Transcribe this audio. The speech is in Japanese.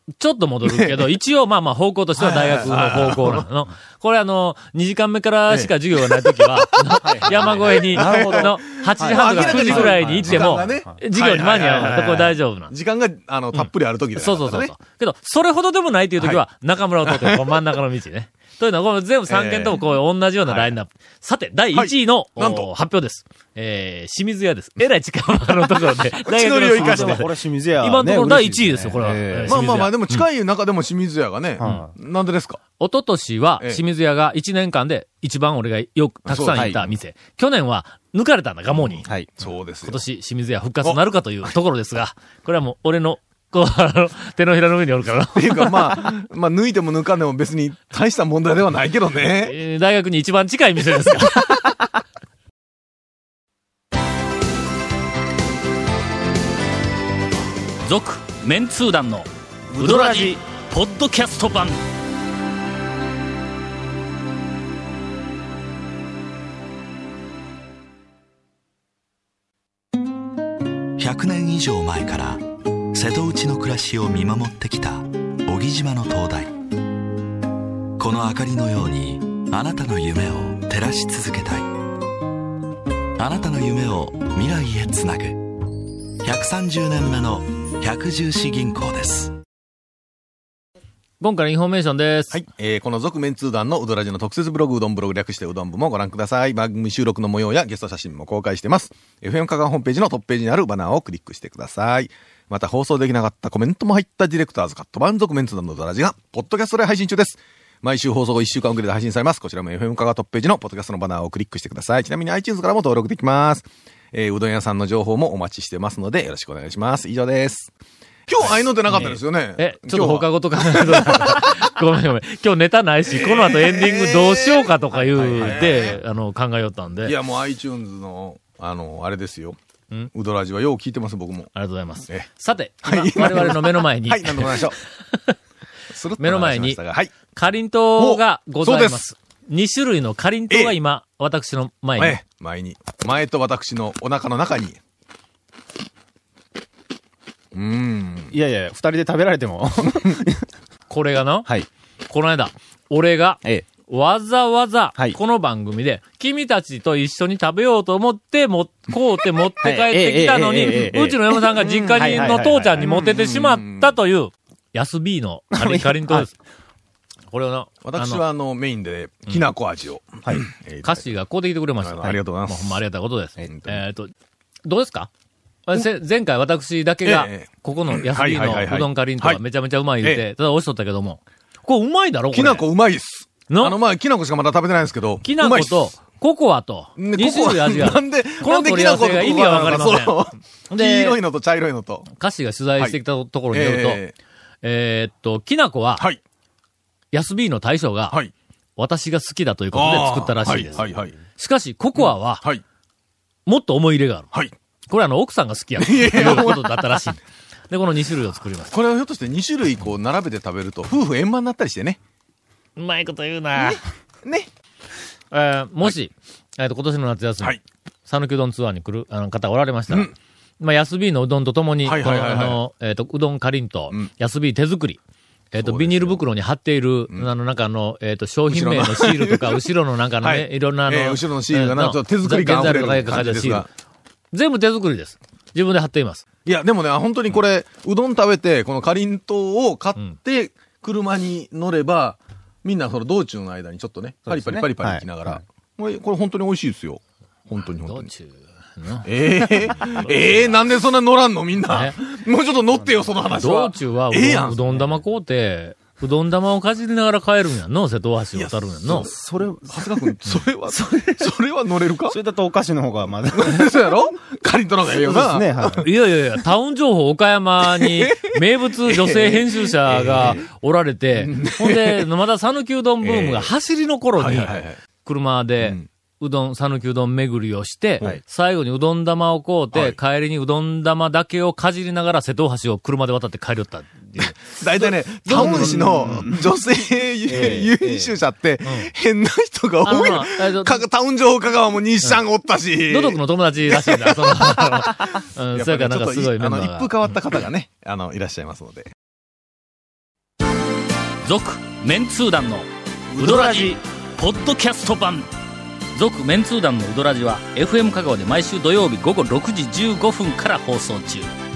ちょっと戻る けど、一応まあまあ方向としては大学の方向なの。これあの、2時間目からしか授業がないときは、 山越えに、あの、8時半とか9時ぐらいに行っても、はいはい授業に間に合うから、これ大丈夫なの。時間が、あの、たっぷりある時だそうそうそうねそう。けど、それほどでもないという時は、中村を通って、こう真ん中の道 ね。というのは、この全部3件ともこう、同じようなラインナップ。さて、第1位の、はいなんとお発表です。えー、清水屋です。えらい時間のところ で、大のりを生か学してのすぐそこばでれ清水屋、ね。今のところ第1位嬉でしすよ、これは。えーまあまあ清水ま屋あ、でも近い中でも清水屋がね、なんでですか一昨年は、ええ清水屋が1年間で一番俺がよく、たくさん行った店。去年は、抜かれたんだ、ガモに。はい。そうです今 よ。年、清水屋復活なるかというところですが、これはもう、俺の、こう、あの、手のひらの上におるからなっていうか、まあ、まあ、抜いても抜かんでも別に大した問題ではないけどね。えー大学に一番近い店ですから。続メンツー団のウドラジポッドキャスト版100年以上前から瀬戸内の暮らしを見守ってきた小木島の灯台この明かりのようにあなたの夢を照らし続けたいあなたの夢を未来へつなぐ130年目の百十四銀行です今回のインフォメーションです。はい。えーこの続面通談のうどらじの特設ブログ、うどんブログ略してうどん部もご覧ください。番組収録の模様やゲスト写真も公開してます。FM 香川ホームページのトップページにあるバナーをクリックしてください。また放送できなかったコメントも入ったディレクターズカット版続面通談のうどらじが、ポッドキャストで配信中です。毎週放送後1週間遅れで配信されます。こちらも FM 香川トップページのポッドキャストのバナーをクリックしてください。ちなみに iTunes からも登録できます。えーうどん屋さんの情報もお待ちしてますので、よろしくお願いします。以上です。今日、あいのってなかったですよね。え、ちょっと放課今日は後とかごめんごめん。今日ネタないし、この後エンディングどうしようかとかいうで、あの、考えよったんで。あいりがや、もう iTunes の、あの、あれですよん。うどらじはよう聞いてます、僕も。とうございますえ。さて、今我々の目の前には、い、なんとか なりましょう。スルッと目の前に流しましたがはい。かりんとうがございま。おそうです2種類のかりんとうが今、私の前に。前、前に。前と私のお腹の中に。うーん。いやいや、二人で食べられて も。これがな、はい。この間、俺が、ええ。わざわざは、いこの番組で、君たちと一緒に食べようと思って、も、こうて持って帰ってきたのに、はいええええええええうちの山さんが実家うにんの父ちゃんに持ってってしまったという、安 B のカリンカリンとです。これをな、私あのは、あの、メインで、きなこ味を。はい。えー歌詞がこうできてくれました。あのありがとうございますもほんまありがたいことです。ええーっ、と、どうですかせ前回私だけがええ、ここの安はいビはいはいのはいうどんかりんとはめちゃめちゃうまい言うて、はただ美味しとったけども、これうまいだろこれきなこうまいっす。のあの、まあ、きなこしかまだ食べてないんですけど。きなうまこいっすと、ココアと、ね2種類味がある。なんで、このなんで取きり合なわこせとが意味がわかりません。んで黄色いのと茶色いのと。歌詞が取材してきたところによると、えーえーっと、きなこは、はい。安 B の大将が、はい。私が好きだということで作ったらしいです。はい、はい。しかし、ココアは、はい。もっと思い入れがある。はい。これあの、奥さんが好きやということだったらしい。で、この2種類を作りました。これはひょっとして2種類こう並べて食べると、夫婦円満になったりしてね。うまいこと言うなね。えーもし、えーっと、今年の夏休み、はい。讃岐うどんツアーに来るあの方おられましたら、うんまあ、安 B のうどんとともに、こはいはいはいはいのあのえっ、と、うどんかりんとうん、安 B 手作り、えっ、と、ビニール袋に貼っている、あの、なんかあの、えっ、と、商品名のシールとか、後ろのなんかのね、 はいい、ろんなあの、えー後ろのシールがなえーちょっと手作り感原材料とかあふれるが書いてあるシー感ルじ。全部手作りです。自分で貼っています。いや、でもね、本当にこれ、うどん食べて、このかりんとうを買って、車に乗れば、みんなその道中の間にちょっとね、そパうでリすパねリパリパリ行きながはらい、これ、これ本当に美味しいですよ。本当に本ど当っに。ちゅうのええええなんでそんな乗らんのみんなね。もうちょっと乗ってよ、その話は。道中はうええやどん、んうどん玉買うて、うどん玉をかじりながら帰るんやんの、瀬戸大橋を渡るんやんの。それ、長 谷川君、それは、それ、それは乗れるか それだとお菓子の方がまだ。そうやろかりんとうの方がええよな。そうですね、はい。いやいやいや、タウン情報岡山 に名物女性編集者がおられて、ほんで、まだ讃岐うどんブームが走りの頃はいにはい、はい。車でうん、うどん、讃岐うどん巡りをして、はい最後にうどん玉を買うて、はい帰りにうどん玉だけをかじりながら瀬戸大橋を車で渡って帰りよったって いう。大体ね、タウン市の女性有編集者って、変な人が多いのあのえっとかタウン情報香川も日産おったし。ドドクの友達らしいんだ、 その、うんやっそぱれからなねんちょかっとすごいメンあバの、ー一が。風変わった方がね、あの、いらっしゃいますので。続メンツー団のウドラジポッドキャスト版続メンツー団のウドラジは FM 香川で毎週土曜日午後6時15分から放送中